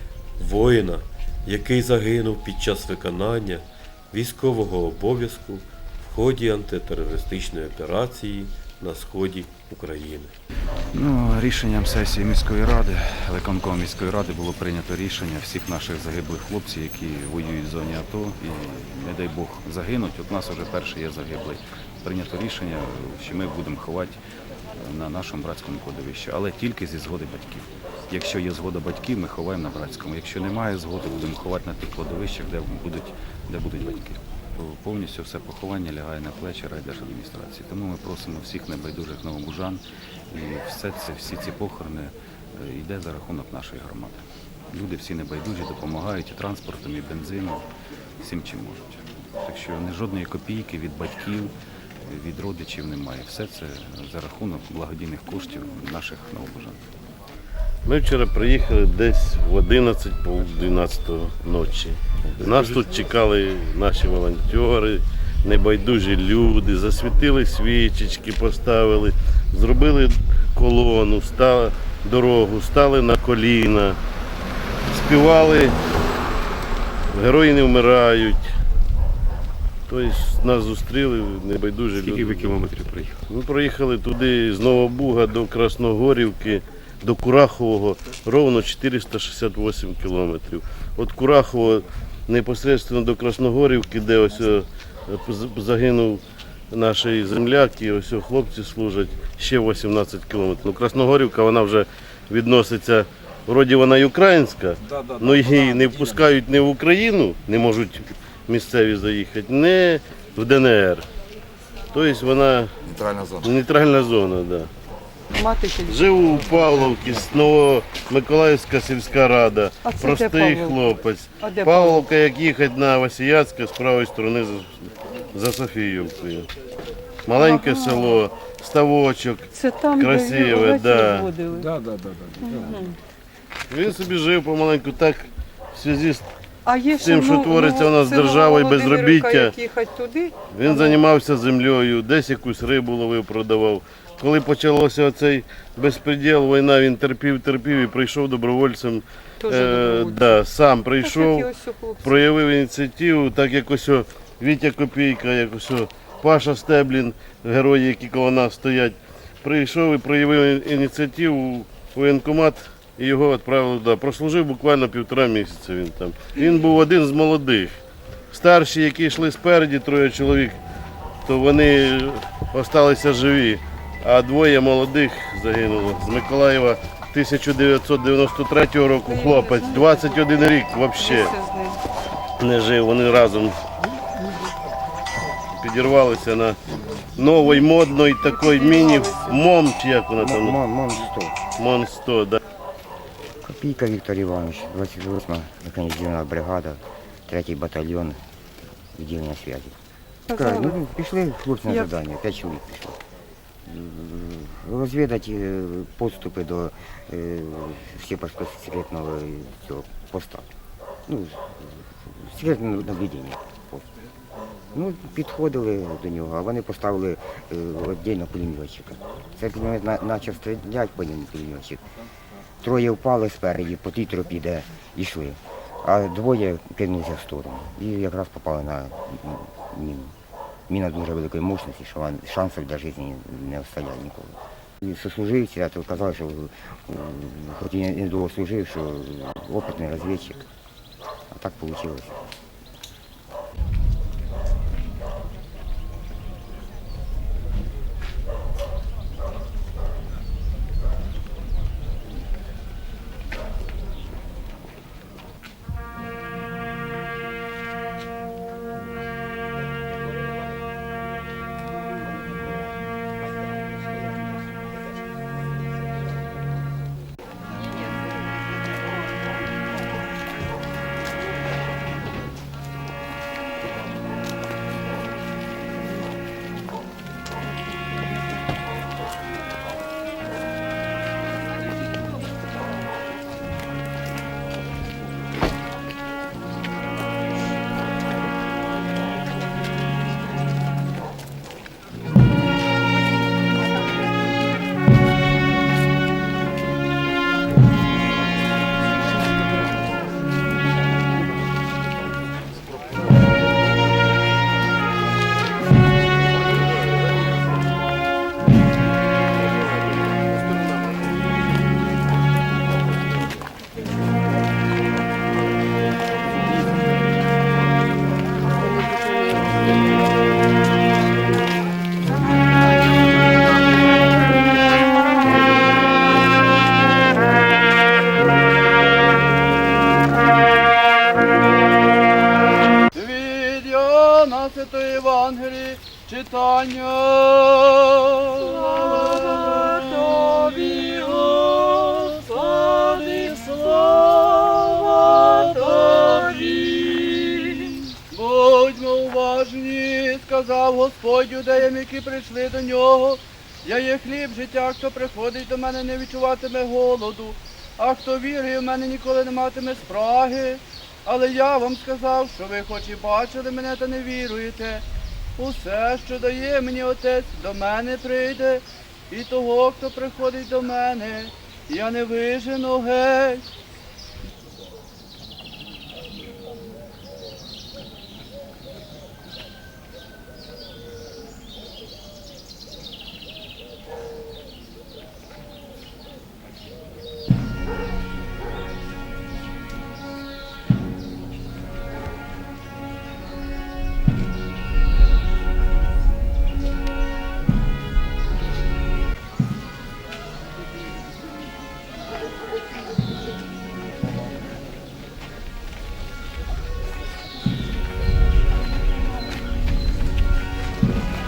воїна, який загинув під час виконання військового обов'язку в ході антитерористичної операції на сході України. Ну, рішенням сесії міської ради, виконком міської ради було прийнято рішення всіх наших загиблих хлопців, які воюють в зоні АТО і, не дай Бог, загинуть. От нас вже перший є загиблий. Прийнято рішення, що ми будемо ховати на нашому братському кладовищі, але тільки зі згоди батьків. Якщо є згода батьків, ми ховаємо на братському. Якщо немає згоди, будемо ховати на тих кладовищах, де будуть, де будуть батьки. Повністю все поховання лягає на плечі райдержадміністрації. Тому ми просимо всіх небайдужих новобужан і все це, всі ці похорони е, йде за рахунок нашої громади. Люди всі небайдужі допомагають і транспортом, і бензином, всім чим можуть. Так що не жодної копійки від батьків, від родичів немає. Все це за рахунок благодійних коштів наших новобужан. Ми вчора приїхали десь в 11 по 12 ночі. Нас тут чекали наші волонтери, небайдужі люди, засвітили свічечки, поставили, зробили колону, стали дорогу, стали на коліна, співали, герої не вмирають. Тобто нас зустріли небайдужі люди. Скільки ви кілометрів приїхали? Ми проїхали туди з Новобуга до Красногорівки, до Курахового ровно 468 кілометрів. От Курахово непосередньо до Красногорівки, де ось е, загинув наш земляк, і ось хлопці служать ще 18 кілометрів. Ну, Красногорівка вона вже відноситься, вроді вона і українська, але її не впускають не в Україну, не можуть місцеві заїхати, не в ДНР. Тобто вона Нейтральна зона. Нейтральна зона. Да. Живу у Павловці, Новомиколаївська сільська рада, А це простий Павловка? хлопець. А де Павловка, як їхати на Васіяцьке, з правої сторони за, за Софіївкою. Маленьке село, ставочок. Це там, Красиве, де да. водили. Да, да, да, да. Він собі жив помаленьку так в зв'язку з А є Тим, що ну- твориться ну, у нас з державою, безробіття. Туди, Він займався землею, десь якусь рибу ловив, продавав. Коли почалося оцей безпреділ, війна, він терпів, терпів і прийшов добровольцем. Е, да, сам прийшов, проявив ініціативу, так як ось о Вітя Копійка, як ось о Паша Стеблін, герої, які коло нас стоять, прийшов і проявив ініціативу у воєнкомат і його відправили туди. Прослужив буквально півтора місяця він там. Він був один з молодих. Старші, які йшли спереді, троє чоловік, то вони залишилися живі, а двоє молодих загинуло. З Миколаєва 1993 року хлопець, 21 рік взагалі не жив. Вони разом підірвалися на новій модної такої міні мом, чи як вона там? Мон, Мон 100. Мон 100, да. Копійка Віктор Іванович, 28 механізована бригада, 3-й батальйон відділення зв'язі. Казали. Ну, пішли хлопці на завдання, 5 чоловік пішло. Розвідати е, поступи до е, Сєпарського секретного цього поста. Ну, секретне наблюдення. Ну, підходили до нього, а вони поставили е, віддільно пулеметчика. Це почав стріляти по ньому пулеметчик. Троє впали спереді, по тій тропі, де йшли, а двоє кинулися в сторону. І якраз попали на міну. Міна дуже великої мощності, що шансів для життя не оставляє ніколи. Сослуживці, а то казали, що хоч і не довго служив, що опитний розвідчик. А так вийшло. Прийшли до нього. Я є хліб життя, хто приходить до мене, не відчуватиме голоду, а хто вірує в мене, ніколи не матиме спраги. Але я вам сказав, що ви хоч і бачили мене, та не віруєте. Усе, що дає мені отець, до мене прийде, і того, хто приходить до мене, я не вижену геть.